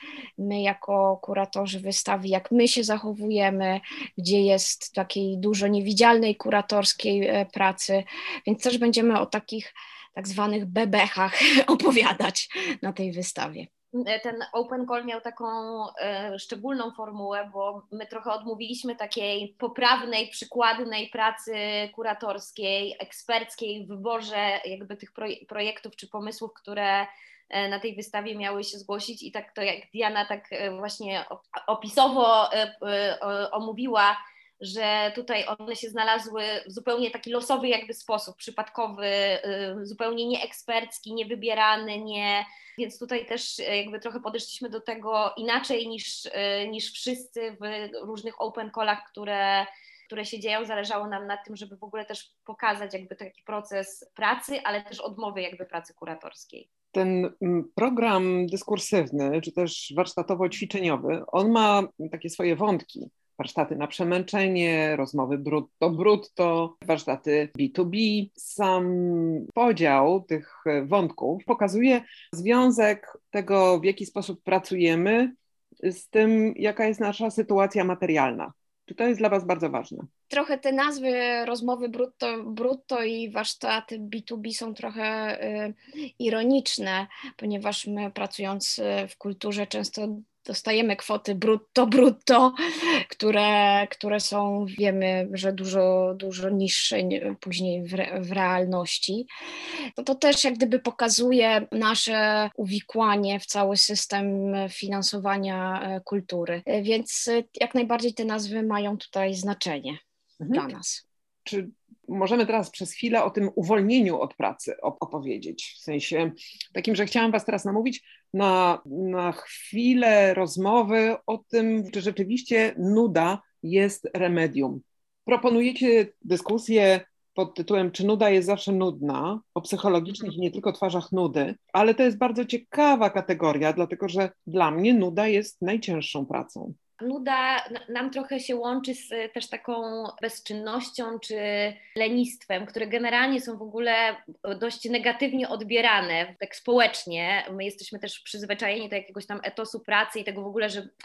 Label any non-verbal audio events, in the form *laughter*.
My, jako kuratorzy wystawy, jak my się zachowujemy, gdzie jest takiej dużo niewidzialnej kuratorskiej e, pracy, więc też będziemy o takich tak zwanych bebechach *laughs* opowiadać na tej wystawie. E, ten Open Call miał taką e, szczególną formułę, bo my trochę odmówiliśmy takiej poprawnej, przykładnej pracy kuratorskiej, eksperckiej w wyborze jakby tych projektów czy pomysłów, które e, na tej wystawie miały się zgłosić. I tak to jak Diana tak właśnie opisowo omówiła, że tutaj one się znalazły w zupełnie taki losowy jakby sposób, przypadkowy, y, zupełnie nieekspercki, niewybierany, nie, więc tutaj też e, jakby trochę podeszliśmy do tego inaczej niż, e, niż wszyscy w różnych open callach, które które się dzieją, zależało nam na tym, żeby w ogóle też pokazać jakby taki proces pracy, ale też odmowy jakby pracy kuratorskiej. Ten mm, program dyskursywny, czy też warsztatowo-ćwiczeniowy, on ma takie swoje wątki warsztaty na przemęczenie, rozmowy brutto-brutto, warsztaty B2B. Sam podział tych wątków pokazuje związek tego, w jaki sposób pracujemy z tym, jaka jest nasza sytuacja materialna. Czy to jest dla Was bardzo ważne? Trochę te nazwy rozmowy brutto, brutto i warsztaty B2B są trochę y, ironiczne, ponieważ my pracując y, w kulturze często dostajemy kwoty brutto, brutto, które, które są, wiemy, że dużo, dużo niższe później w, w realności. To, to też jak gdyby pokazuje nasze uwikłanie w cały system finansowania e, kultury. Więc e, jak najbardziej te nazwy mają tutaj znaczenie mhm. dla nas. Czy możemy teraz przez chwilę o tym uwolnieniu od pracy opowiedzieć. W sensie takim, że chciałam Was teraz namówić na, na chwilę rozmowy o tym, czy rzeczywiście nuda jest remedium. Proponujecie dyskusję pod tytułem Czy nuda jest zawsze nudna? o psychologicznych i nie tylko twarzach nudy, ale to jest bardzo ciekawa kategoria, dlatego że dla mnie nuda jest najcięższą pracą. Nuda nam trochę się łączy z też taką bezczynnością czy lenistwem, które generalnie są w ogóle dość negatywnie odbierane tak społecznie. My jesteśmy też przyzwyczajeni do jakiegoś tam etosu pracy i tego w ogóle, że